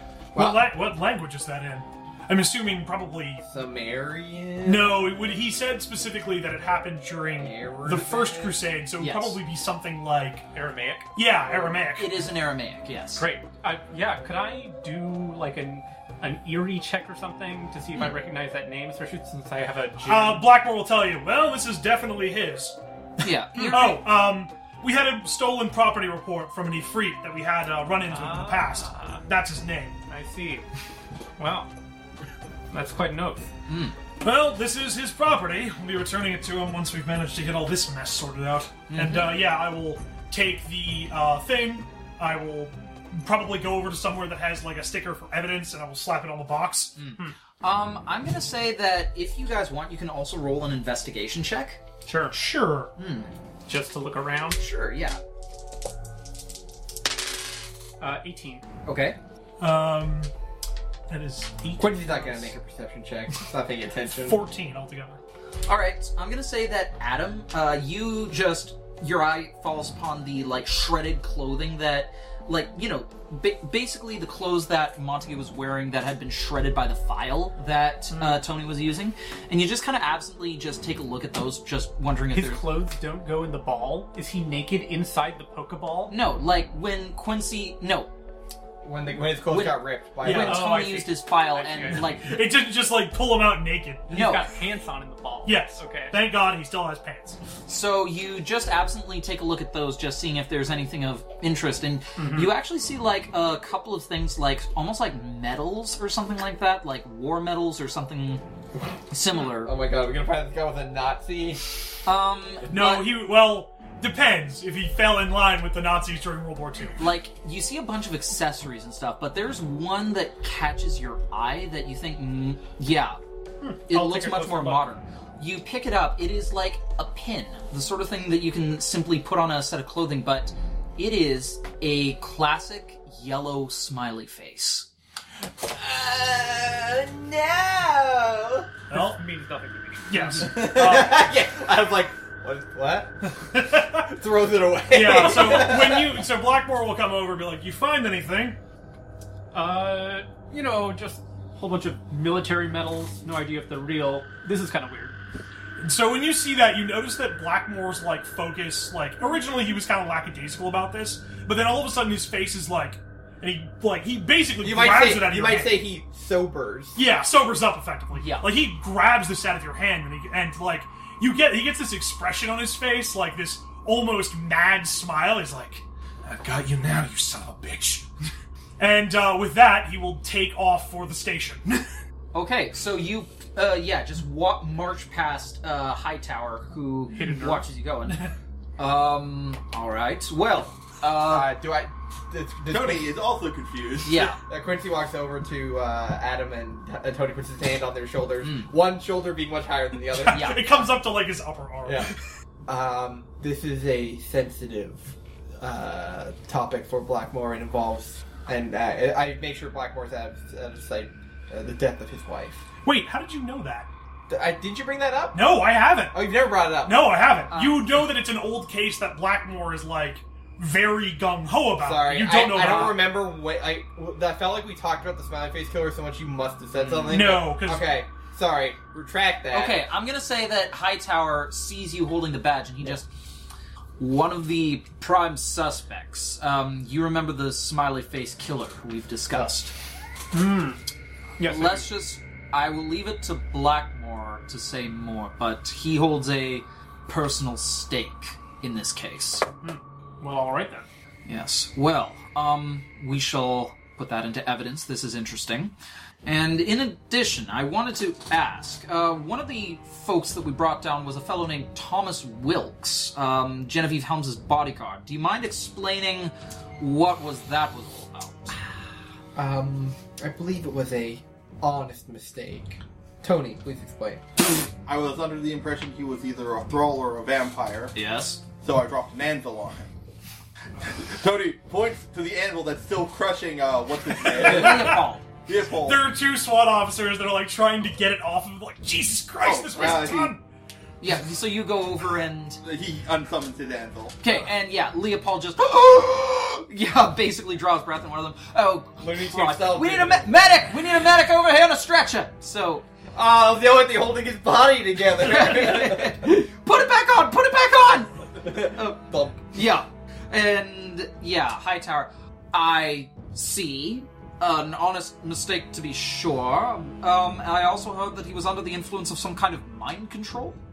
What, Wow. la- what language is that in? I'm assuming probably Sumerian. No, it would, he said specifically that it happened during Aramaic? the First Crusade, so it would Yes. probably be something like, Aramaic. yeah, Aramaic. It is an Aramaic, yes. Great. I, yeah, could I do like an an eerie check or something to see if I Hmm. recognize that name, especially since I have a gym? Uh, Blackmore will tell you, well, this is definitely his. Yeah. you're- Oh, um, we had a stolen property report from an Ifrit that we had uh, run-ins with in the past. Ah. That's his name. I see. Wow. That's quite an oath. Well, this is his property. We'll be returning it to him once we've managed to get all this mess sorted out. Mm-hmm. And uh, yeah, I will take the uh, thing. I will probably go over to somewhere that has like a sticker for evidence, and I will slap it on the box. Mm. Um, I'm gonna say that if you guys want, you can also roll an investigation check. Sure. Sure. Just to look around. Sure, yeah. Uh, 18. Okay. Um, that is eight. Quincy's not gonna make a perception check. He's not paying attention. fourteen altogether. All right. I'm gonna say that Adam, uh, you just your eye falls upon the like shredded clothing that, like you know, ba- basically the clothes that Montague was wearing that had been shredded by the file that Mm-hmm. uh, Tony was using, and you just kind of absently just take a look at those, just wondering if His there's. clothes don't go in the ball. Is he naked inside the Pokeball? no, like when Quincy, no, When the, when his clothes When- got ripped by Yeah. when Oh, Alex. I Tony see. used his file I see, I and see. like It didn't just like pull him out naked. He's No. got pants on in the ball. Yes. Okay. Thank God he still has pants. So you just absently take a look at those, just seeing if there's anything of interest, and you actually see like a couple of things, like almost like medals or something like that, like war medals or something similar. Oh my god, we're gonna find this guy with a Nazi. Um, No, but, he well depends if he fell in line with the Nazis during World War II. like you see a bunch of accessories and stuff, but there's one that catches your eye that you think, mm, yeah, it Hmm, I'll looks take a much closer more look. modern. You pick it up; it is like a pin, the sort of thing that you can simply put on a set of clothing, but it is a classic yellow smiley face. Uh, No. Well, means nothing to me. yes. yeah, I was like, what? What? Throws it away. Yeah. So when you so Blackmore will come over and be like, "You find anything?" Uh, you know, just a whole bunch of military medals. No idea if they're real. This is kind of weird. So when you see that, you notice that Blackmore's like focus, like originally he was kind of lackadaisical about this, but then all of a sudden his face is like, and he like he basically you might grabs it out say of you your might hand. say he sobers. yeah, sobers up effectively. Yeah. like he grabs this out of your hand and he, and like you get he gets this expression on his face, like this almost mad smile. He's like, "I've got you now, you son of a bitch." and uh, with that, he will take off for the station. Okay, so you, uh, yeah, just walk, march past uh, Hightower, who watches you go, and Um. All right. Well. Uh. Uh, do I? Does, does Tony is also confused. Yeah. Uh, Quincy walks over to uh, Adam and uh, Tony puts his hand on their shoulders, Hmm. one shoulder being much higher than the other. Yeah. It comes up to like his upper arm. Yeah. Um, this is a sensitive uh, topic for Blackmore. It involves, and uh, I I make sure Blackmore's out of, out of sight, uh, the death of his wife. Wait, how did you know that? D- I, did you bring that up? No, I haven't. Oh, you've never brought it up. No, I haven't. Uh. you know that it's an old case that Blackmore is like very gung ho about. Sorry, you don't I, know. I about don't remember what I. I felt like we talked about the smiley face killer so much. You must have said something. No, 'cause- okay, sorry, retract that. Okay. I'm gonna say that Hightower sees you holding the badge, and he just one of the prime suspects. Um. You remember the smiley face killer who we've discussed. Yes. Let's just. I will leave it to Blackmore to say more, but he holds a personal stake in this case. Well, all right then. Yes. Well, um, we shall put that into evidence. This is interesting. And in addition, I wanted to ask uh, one of the folks that we brought down was a fellow named Thomas Wilkes, um, Genevieve Helms' bodyguard. Do you mind explaining what was that was all about? Um, I believe it was a honest mistake. Tony, please explain. I was under the impression he was either a thrall or a vampire, Yes. so I dropped an anvil on him. Tony points to the anvil that's still crushing, uh, what's his name? Leopold. Leopold. There are two SWAT officers that are like trying to get it off of like Jesus Christ, Oh, this uh, was he- ton. Yeah. So you go over and He unsummons his anvil. okay, and yeah, Leopold just yeah, basically draws breath, and one of them oh, Looney Tunes Christ. style we need a video. me- medic, we need a medic over here on a stretcher. So Oh, the only thing holding his body together. put it back on! Put it back on! Uh, Bump. yeah. And yeah, Hightower. I see. An honest mistake to be sure. Um, I also heard that he was under the influence of some kind of mind control.